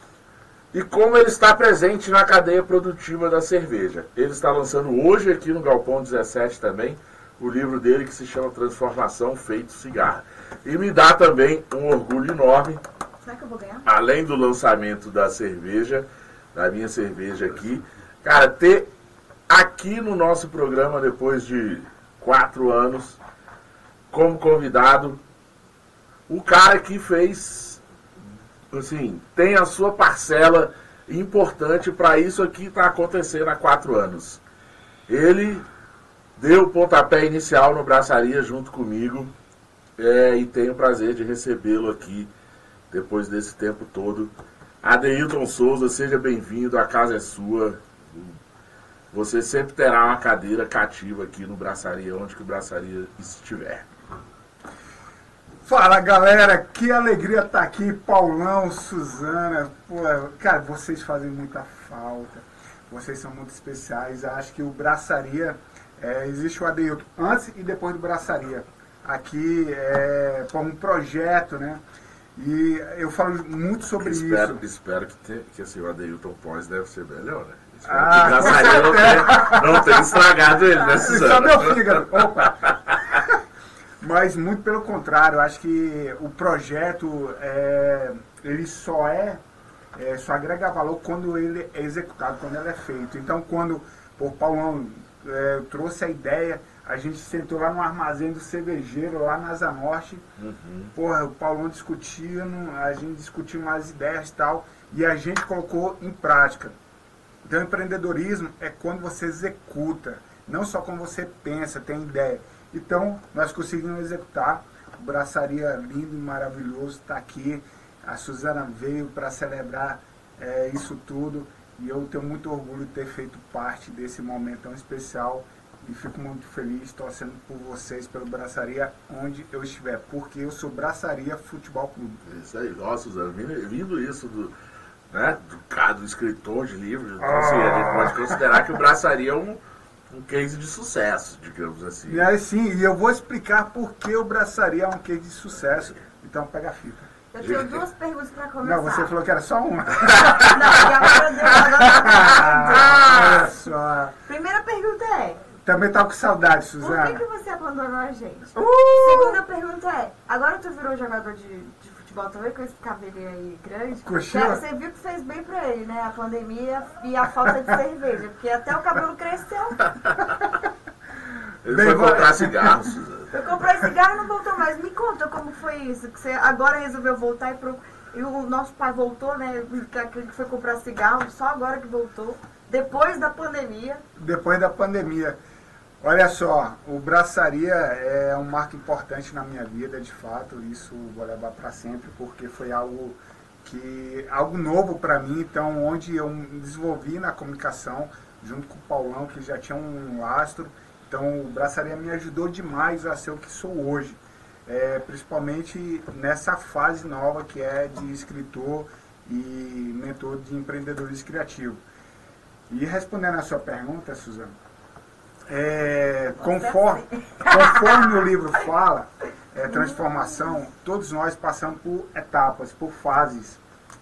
e como ele está presente na cadeia produtiva da cerveja. Ele está lançando hoje aqui no Galpão 17 também o livro dele que se chama Transformação Feito Cigarro. E me dá também um orgulho enorme Será que eu vou ganhar? além do lançamento da cerveja, da minha cerveja aqui, cara, ter aqui no nosso programa, depois de quatro anos, como convidado, o cara que fez, assim, tem a sua parcela importante para isso aqui estar acontecendo há quatro anos. Ele deu o pontapé inicial no Braçaria junto comigo é, e tenho o prazer de recebê-lo aqui depois desse tempo todo. Adeilton Souza, seja bem-vindo, a casa é sua. Você sempre terá uma cadeira cativa aqui no Braçaria, onde que o Braçaria estiver. Fala galera, que alegria estar aqui, Paulão, Suzana, pô, cara, vocês fazem muita falta, vocês são muito especiais, acho que o Braçaria, é, existe o Adeilton antes e depois do Braçaria, aqui é um projeto, né, e eu falo muito sobre Espero, isso. espero que, te, que assim, o Adeilton Pós deve ser melhor, né? Espero Ah, que o Braçaria não tenha, não tenha estragado ele, né, Só Suzana? meu fígado, opa! Mas muito pelo contrário, acho que o projeto é, ele só é, é, só agrega valor quando ele é executado, quando ele é feito. Então quando o Paulão é, trouxe a ideia, a gente sentou lá no armazém do cervejeiro, lá na Asa Norte, porra, o Paulão discutindo, a gente discutiu umas ideias e tal, e a gente colocou em prática. Então, empreendedorismo é quando você executa, não só quando você pensa, tem ideia. Então, nós conseguimos executar. O Braçaria lindo e maravilhoso está aqui. A Suzana veio para celebrar eh, isso tudo e eu tenho muito orgulho de ter feito parte desse momento tão especial e fico muito feliz torcendo por vocês, pelo Braçaria, onde eu estiver, porque eu sou Braçaria Futebol Clube. Isso aí, nossa, Suzana, vindo isso do, né, do do escritor de livros, então, assim, a gente pode considerar que o Braçaria é um, um case de sucesso, digamos assim. E aí sim, e eu vou explicar por que o Braçaria é um case de sucesso. Então pega a fita. Eu tenho duas perguntas pra começar. Não, você falou que era só uma. Não, e agora deu agora Olha só. Primeira pergunta é, Também tá com saudade, por que, Suzana. que você abandonou a gente? Uh! Segunda pergunta é, agora tu virou jogador de, de futebol também com esse cabelinho aí grande? Cochila? Você viu que fez bem pra ele, né? A pandemia e a falta de cerveja, porque até o cabelo cresceu. Ele Bem, foi vai- comprar cigarro, Suzana. Eu comprei cigarro e não voltou mais. Me conta como foi isso, que você agora resolveu voltar e, pro... e o nosso pai voltou, né? Que aquele que foi comprar cigarro, só agora que voltou. Depois da pandemia. Depois da pandemia. Olha só, o Braçaria é um marco importante na minha vida, de fato. Isso vou levar para sempre, porque foi algo que algo novo para mim, então onde eu me desenvolvi na comunicação junto com o Paulão, que já tinha um lastro, Então, o Braçaria me ajudou demais a ser o que sou hoje. É, principalmente nessa fase nova que é de escritor e mentor de empreendedores criativos. E respondendo a sua pergunta, Suzana, é, conforme, conforme o livro fala, é, transformação, todos nós passamos por etapas, por fases,